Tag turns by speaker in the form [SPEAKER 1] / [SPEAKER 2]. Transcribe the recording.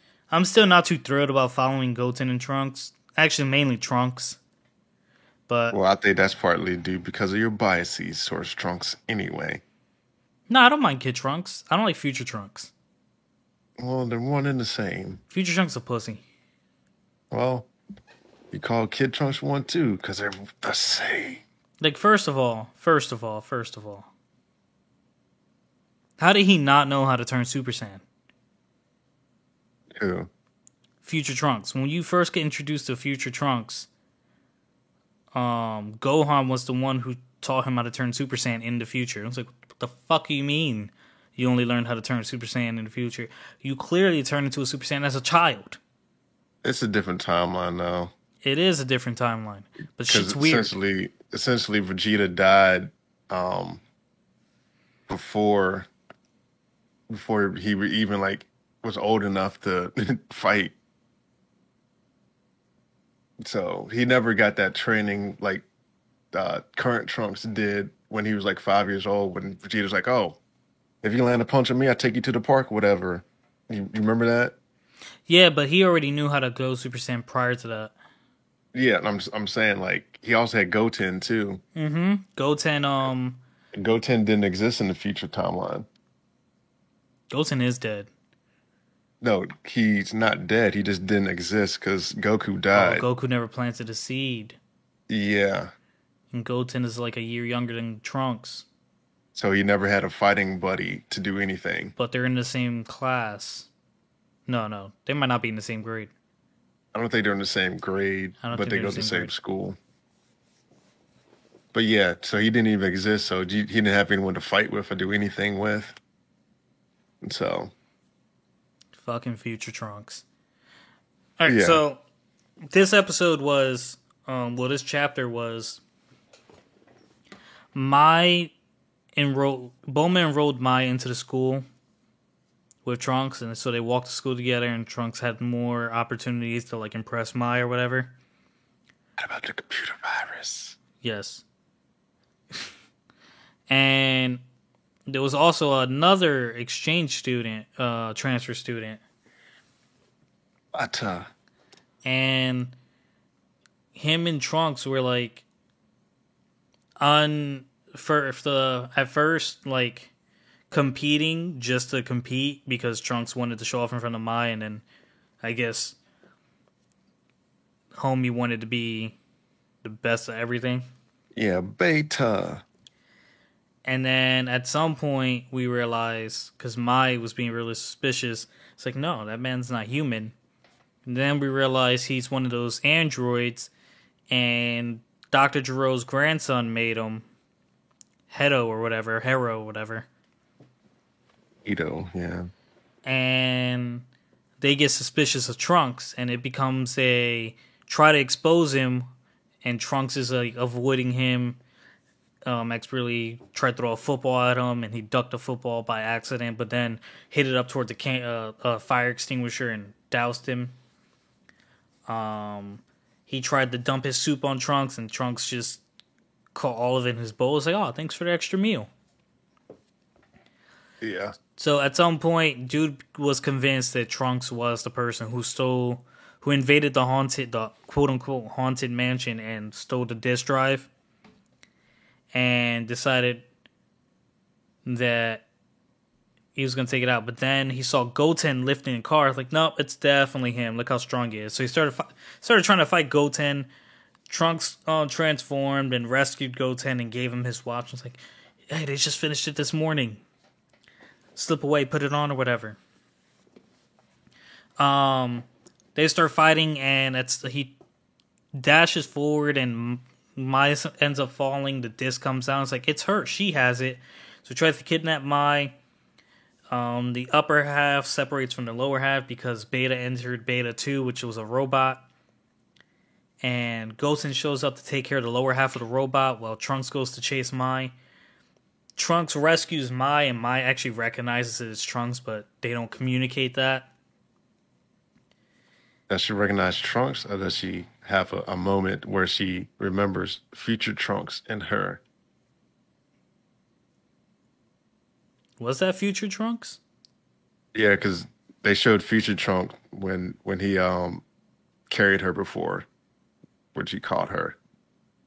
[SPEAKER 1] I'm still not too thrilled about following Goten and Trunks. Actually, mainly Trunks. But
[SPEAKER 2] Well, I think that's partly due because of your biases towards Trunks anyway.
[SPEAKER 1] no, I don't mind Kid Trunks. I don't like Future Trunks.
[SPEAKER 2] Well, they're one and the same.
[SPEAKER 1] Future Trunks a pussy.
[SPEAKER 2] Well, you call Kid Trunks one too because they're the same.
[SPEAKER 1] Like, first of all, first of all, first of all, how did he not know how to turn Super Saiyan?
[SPEAKER 2] Who?
[SPEAKER 1] Future Trunks. When you first get introduced to Future Trunks, um, Gohan was the one who taught him how to turn Super Saiyan in the future. I was like, what the fuck do you mean? You only learned how to turn Super Saiyan in the future. You clearly turned into a Super Saiyan as a child.
[SPEAKER 2] It's a different timeline now.
[SPEAKER 1] It is a different timeline, but shit's weird.
[SPEAKER 2] essentially, essentially, Vegeta died um, before before he even like was old enough to fight. So he never got that training like uh, current Trunks did when he was like five years old. When Vegeta's like, "Oh, if you land a punch on me, I take you to the park, whatever." You, you remember that?
[SPEAKER 1] Yeah, but he already knew how to go Super Saiyan prior to that.
[SPEAKER 2] Yeah, I'm I'm saying like he also had Goten too.
[SPEAKER 1] Mm-hmm. Goten, um,
[SPEAKER 2] Goten didn't exist in the future timeline.
[SPEAKER 1] Goten is dead.
[SPEAKER 2] No, he's not dead. He just didn't exist because Goku
[SPEAKER 1] Oh,
[SPEAKER 2] died.
[SPEAKER 1] Goku never planted a seed,
[SPEAKER 2] yeah,
[SPEAKER 1] and Goten is like a year younger than Trunks,
[SPEAKER 2] so he never had a fighting buddy to do anything.
[SPEAKER 1] but they're in the same class. No, no, they might not be in the same grade.
[SPEAKER 2] I don't think they're in the same grade, but they go to
[SPEAKER 1] the same grade.
[SPEAKER 2] school. But yeah, so he didn't even exist. So he didn't have anyone to fight with or do anything with. And so
[SPEAKER 1] Fucking future Trunks. All right,
[SPEAKER 2] Yeah.
[SPEAKER 1] so this episode was, um, well, this chapter was my enroll. Bulma enrolled Mai into the school with Trunks, and so they walked to school together. And Trunks had more opportunities to like impress Mai or whatever.
[SPEAKER 2] what about the computer virus?
[SPEAKER 1] Yes. and there was also another exchange student, uh, transfer student,
[SPEAKER 2] But uh,
[SPEAKER 1] and him and Trunks were like on for the at first like competing just to compete because Trunks wanted to show off in front of Mai, and then I guess homie wanted to be the best of everything.
[SPEAKER 2] yeah, beta.
[SPEAKER 1] And then at some point we realized because Mai was being really suspicious. It's like, no, that man's not human. And then we realize he's one of those androids, and Dr. Gero's grandson made him Hedo or whatever, Hero or whatever.
[SPEAKER 2] Ito, yeah.
[SPEAKER 1] And they get suspicious of Trunks, and it becomes a try to expose him, and Trunks is like avoiding him. Um, X really tried to throw a football at him, and he ducked the football by accident, but then hit it up towards the can- uh, uh, fire extinguisher and doused him. Um, he tried to dump his soup on Trunks, and Trunks just caught all of it in his bowl. It's like, oh, thanks for the extra meal.
[SPEAKER 2] Yeah.
[SPEAKER 1] So at some point, dude was convinced that Trunks was the person who stole, who invaded the haunted, the quote unquote haunted mansion and stole the disk drive, and decided that he was gonna take it out. But then he saw Goten lifting a car. Like, nope, it's definitely him. Look how strong he is. So he started fi- started trying to fight Goten. Trunks uh, transformed and rescued Goten and gave him his watch. It's like, hey, they just finished it this morning slip away, put it on or whatever. Um, they start fighting, and it's he dashes forward, and Mai ends up falling. The disc comes down. It's like it's her. She has it. So he tries to kidnap Mai. Um, the upper half separates from the lower half because Beta entered Beta Two, which was a robot. And Goten shows up to take care of the lower half of the robot, while Trunks goes to chase Mai. Trunks rescues Mai, and Mai actually recognizes it as Trunks, but they don't communicate that.
[SPEAKER 2] Does she recognize Trunks, or does she have a, a moment where she remembers future Trunks and her?
[SPEAKER 1] Was that future Trunks?
[SPEAKER 2] Yeah, because they showed future Trunk when when he um carried her before, when she caught her.